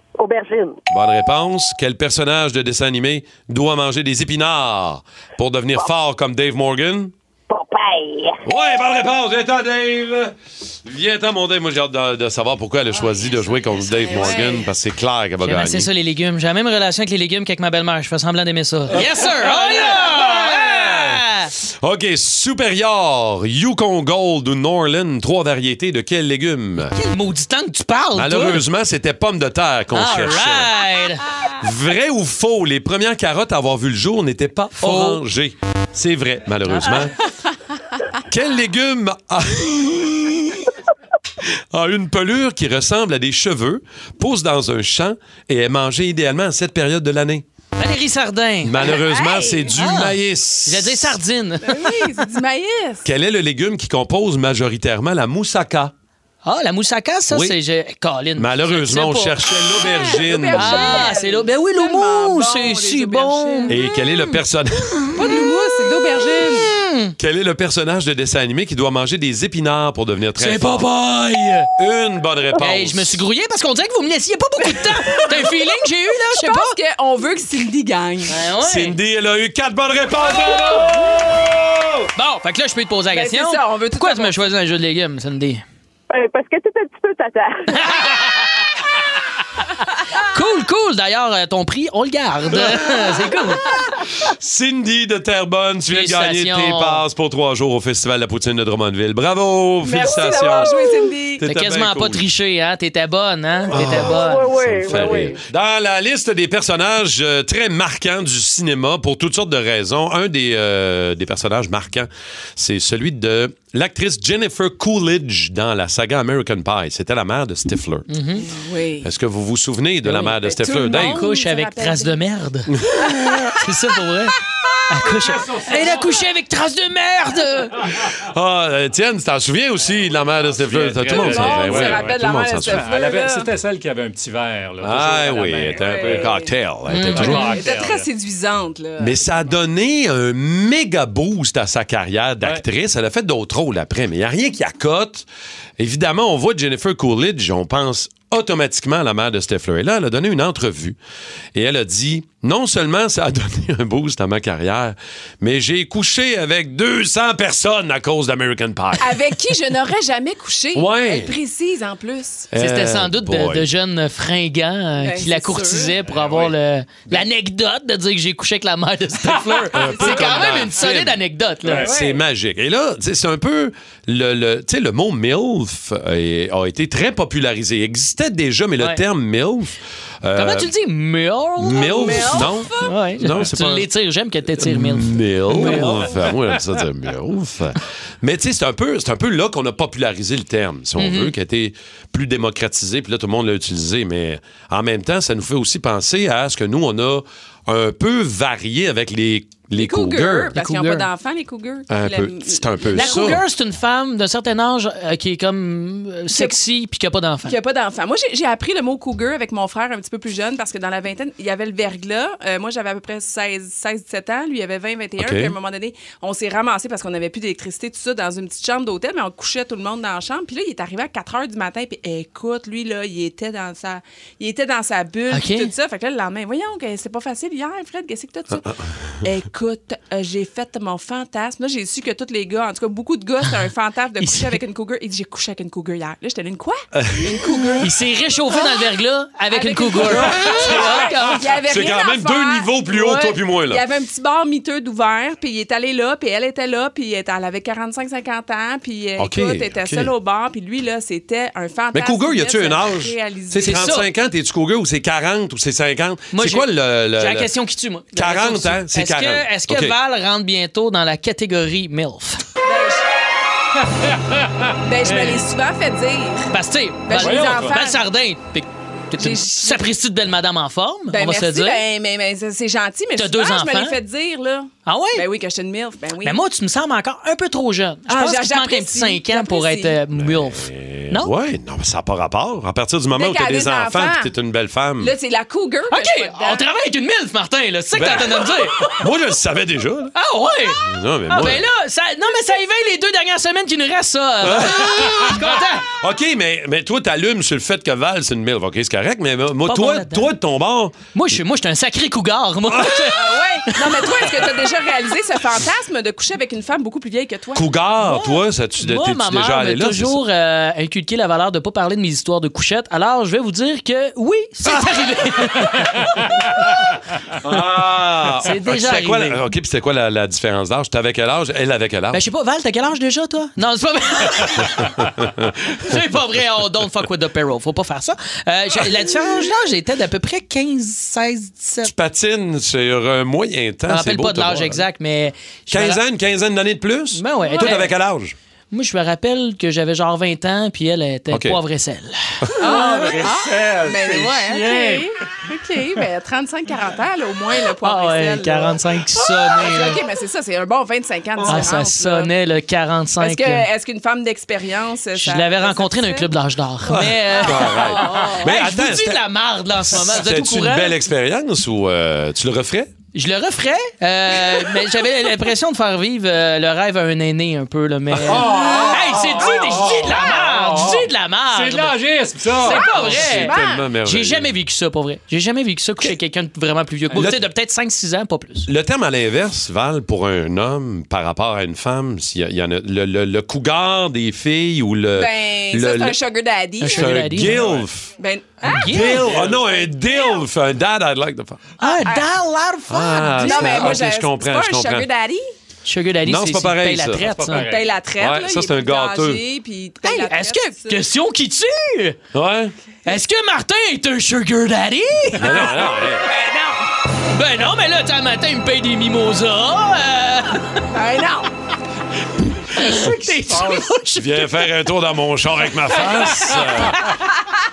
Aubergine. Bonne réponse. Quel personnage de dessin animé doit manger des épinards pour devenir fort comme Dave Morgan? Popeye. Ouais, bonne réponse. Viens-t'en, Dave. Viens-t'en, mon Dave. Moi, j'ai hâte de, de savoir pourquoi elle a choisi de jouer contre Dave Morgan parce que c'est clair qu'elle va J'aime gagner. assez ça, les légumes. J'ai la même relation avec les légumes qu'avec ma belle-mère. Je fais semblant d'aimer ça. Yes, sir! Oh, yeah! OK, supérieur, Yukon Gold ou Norland, trois variétés de quels légumes? Quel maudit temps que tu parles, toi? Malheureusement, c'était pomme de terre qu'on All cherchait. right. Vrai ou faux, les premières carottes à avoir vu le jour n'étaient pas orangées. C'est vrai, malheureusement. Quel légume a... a une pelure qui ressemble à des cheveux, pousse dans un champ et est mangée idéalement à cette période de l'année? Valérie Sardin. Malheureusement, c'est du Ah. maïs. J'ai dit sardine. oui, c'est du maïs. Quel est le légume qui compose majoritairement la moussaka? Ah, la moussaka, ça, Oui. c'est. j'ai- Colin. Malheureusement, on je sais pas. cherchait l'aubergine. Ah, c'est là. Ben oui, le mou, c'est si bon. Et quel est le personnage Pas de mousse, c'est Ah, d'aubergine. Quel est le personnage de dessin animé qui doit manger des épinards pour devenir très C'est fort? Popeye! Une bonne réponse. Hey, je me suis grouillé parce qu'on dirait que vous me laissiez pas beaucoup de temps. T'as un feeling que j'ai eu, là? Je sais pas. Parce qu'on veut que Cindy gagne. Ben Cindy, elle a eu quatre bonnes réponses. Bon, fait que là, je peux te poser la Ben, question. c'est ça, on veut tout Pourquoi tu m'as choisi un jeu de légumes, Cindy? Euh, parce que t'es un petit peu tata. Cool, cool. D'ailleurs, euh, ton prix, on le garde. c'est cool. Cindy de Terrebonne, tu viens de gagner tes Félicitations. passes pour trois jours au Festival de la Poutine de Drummondville. Bravo! Merci Félicitations! d'avoir joué, Cindy. T'as T'étais quasiment bien pas cool. triché, hein? T'étais bonne, hein? Ah. T'étais bonne. Oui, oui, Fait rire. Dans la liste des personnages euh, très marquants du cinéma, pour toutes sortes de raisons, un des, euh, des personnages marquants, c'est celui de l'actrice Jennifer Coolidge dans la saga American Pie. C'était la mère de Stifler. Oui. Est-ce que vous vous souvenez de la mère de Tout le Stifler? monde Dave? couche avec traces de merde. c'est ça pour vrai? Elle couche. Elle a couché avec traces de merde! Ah, euh, Étienne, tu t'en souviens aussi de la mère de Stifler? Tout le monde s'en souvient. ouais, ouais, tout le monde s'en souvient. Ah, Elle avait- là. C'était celle qui avait un petit verre. Là, Ah toujours à la oui, main. elle était un peu cocktail. Elle était Mm. toujours Elle était très séduisante, là. Mais ça a donné un méga boost à sa carrière d'actrice. Elle a fait d'autres rôles après, mais il n'y a rien qui accote. Évidemment, on voit Jennifer Coolidge, on pense automatiquement à la mère de Stifler. Et là, elle a donné une entrevue et elle a dit Non seulement ça a donné un boost à ma carrière, mais j'ai couché avec 200 personnes à cause d'American Pie. Ah, Avec qui je n'aurais jamais couché. Ouais. Elle précise en plus. Euh, C'était sans doute de, boy. de jeunes fringants euh, Ben, qui la c'est courtisaient pour avoir Ben le- l'anecdote de dire que j'ai couché avec la mère de Stifler. c'est quand dans même le une solide film. anecdote. Là. C'est magique. Et là, tu sais, c'est un peu le, le- tu sais, le mot MILF euh, a été très popularisé. Il existait déjà, mais le Ouais. terme MILF. euh, Comment tu le dis? Milf? MILF, non. Ouais. Non, c'est tu pas- Mm, l'étires. J'aime que tu étires Milf. MILF. Moi, j'aime ça dire MILF. Mais tu sais, c'est un, peu- c'est un peu là qu'on a popularisé le terme, si on Mhm. veut, qui a été plus démocratisé, puis là, tout le monde l'a utilisé. Mais en même temps, ça nous fait aussi penser à ce que nous, on a un peu varié avec les, les, cougars. parce qu'ils n'ont pas d'enfants, les cougars. Un La- peu. C'est un peu La ça. cougar, c'est une femme d'un certain âge euh, qui est comme euh, sexy puis qui n'a pas d'enfant. Qui a pas d'enfant. Moi, j'ai- j'ai appris le mot cougar avec mon frère un petit peu plus jeune parce que dans la vingtaine, il y avait le verglas. Euh, moi, j'avais à peu près 16-17 ans. Lui, il avait 20-21. OK. Puis à un moment donné, on s'est ramassé parce qu'on n'avait plus d'électricité, tout ça, dans une petite chambre d'hôtel, mais on couchait tout le monde dans la chambre. Puis là, il est arrivé à 4 heures du matin. Puis écoute, lui, là, il était dans sa, il était dans sa bulle. OK. puis Tout ça. Fait que là, le lendemain, voyons, que c'est pas facile. Hier, Fred, qu'est-ce que t'as de ça? écoute, euh, j'ai fait mon fantasme. Là, j'ai su que tous les gars, en tout cas, beaucoup de gars, c'était un fantasme de coucher avec une cougar. Il dit, j'ai couché avec une cougar hier. Là, j'étais là, une quoi? Une cougar. Il s'est réchauffé dans le verglas avec, une cougar. C'est hot, hein? Il y avait Ah. C'est rien quand à même faire. deux niveaux plus haut, toi puis moi, là. Il y avait un petit bar miteux d'ouvert, puis il est allé là, puis elle était là, puis elle elle avait 45-50 ans, puis euh, OK, écoute, elle était OK. seule au bar, puis lui, là, c'était un fantasme. Mais Cougar, y il a-tu un âge? réalisé. C'est 35 ans, t'es-tu Cougar ou c'est 40 ou c'est 50? Moi, C'est j'ai- quoi le. le- J'ai la le- question qui tue, moi. La 40, question qui tue. hein? C'est Est-ce que- 40. Est-ce que, OK. Val rentre bientôt dans la catégorie MILF? Ben, je me l'ai souvent fait dire. Parce que, tu sais, Ben, j'ai des Val- enfants. Val Sardin, pis que t'es une sapristi de belle madame en forme, Ben, on va merci, se dire. ben, mais, mais c'est c'est gentil, mais T'as souvent, deux je me enfants? l'ai fait dire, là. Ah ouais? Ben oui, que j'étais une MILF, ben oui. Mais moi, tu me sembles encore un peu trop jeune. Je Ah, pense j'a- que tu manques un petit j'apprécie, Ben, 5 ans pour être j'apprécie. euh, MILF. Non? Oui, non, mais ça n'a pas rapport. À partir du moment Dès où tu as qu'elle a des, des enfants enfants. et tu es une belle femme. Là, c'est la cougar. que Ben, je suis OK, pas dedans. on travaille avec une MILF, Martin, là. C'est ça que t'es en train de me dire. moi, je le savais déjà. là. Ah, ouais! Non, mais Ah, moi. ben là, ça, non, mais ça éveille les deux dernières semaines qui nous restent, ça. Je suis content. OK, mais, mais toi, t'allumes sur le fait que Val, c'est une MILF. OK, c'est correct, mais moi, Pas bon toi, là-dedans. toi, de ton bord. Moi, je suis moi, je suis un sacré cougar, moi. Ah, Ah Ouais. Non, mais toi, est-ce que tu as déjà réalisé ce fantasme de coucher avec une femme beaucoup plus vieille que toi? Cougar, toi, ça, tu Moi, t'es-tu ma mère déjà m'a allé là? c'est toujours euh, inculqué la valeur de pas parler de mes histoires de couchette. Alors, je vais vous dire que oui, c'est Ah! arrivé. ça? Ah! C'est déjà Fait que c'était quoi, arrivé. la- OK, puis c'était quoi la, la différence d'âge? T'avais quel âge? Elle avait quel Ben, je âge? sais pas, Val, t'as quel âge déjà, toi? Non, c'est pas vrai. c'est pas vrai. Oh, don't fuck with the payroll. Faut pas faire ça. Euh, j'ai- la différence là, j'étais d'à peu près 15, 16, 17. tu patines sur un moyen temps. Je me Ah, c'est rappelle beau pas de te l'âge voir. exact, mais. je me ra- 15 ans, une quinzaine d'années de plus? Ben ouais. Toi, Ouais. t'avais quel âge? Moi, je me rappelle que j'avais genre 20 ans, puis elle elle était Ok. poivre et sel. Ah, Vaisselle, mais c'est ouais, OK. OK, ben 35-40 ans, là, au moins, le poivre Ah et ouais, sel, là. 45 qui sonnait. Ah, là. OK, mais c'est ça, c'est un bon 25 ans de Ah, ça différence, là. sonnait le 45. Est-ce que- euh, là. est-ce qu'une femme d'expérience. Je l'avais rencontré dans un club d'âge d'or. Mais, euh, Arrête. Hey, je attends, vous dis de la marde là, en ce moment. Vous êtes au C'était-tu une courant? belle expérience ou euh, tu le referais? Je le referais, euh, mais j'avais l'impression de faire vivre euh, le rêve à un aîné un peu. Là, mais... Ah! euh, hey, c'est dit, des- je dis de la merde! Je dis de la merde! C'est de l'âgisme, ça! C'est Ah, pas C'est vrai! Ben, tellement merveilleux. J'ai jamais vécu ça, pour vrai. J'ai jamais vécu ça, coucher avec quelqu'un de vraiment plus vieux que moi. Le- Tu sais, de peut-être 5-6 ans, pas plus. Le terme à l'inverse, Val, pour un homme par rapport à une femme, s'il y a- il y, en a le, le- le cougar des filles ou le. Ben, le- ça, c'est le- un sugar daddy. c'est un gilf. Ben, ah! Gilf. Oh non, un dilf. Un dad I'd like to fuck. Ah, dollar fuck! Ah, non, c'est- mais ah, moi, ok, j'ai- je comprends, C'est pas je un comprends. sugar daddy? Sugar Daddy, Non, c'est c'est pas c'est- pareil, paye la ça. traite. C'est pas ça. pareil. Paye la traite. Ouais, ça, là, il est c'est un plus gâteux. âgé, puis il paye Hey, la traite, est-ce que. ça. Question qui tue! Ouais. Est-ce que Martin est un sugar daddy? Non, Ben non, Ah, non. hey. Ben non, mais là, tu sais, un matin, il me paye des mimosas. Euh... Ben non! T'es Je viens faire un tour dans mon char avec ma face. Euh,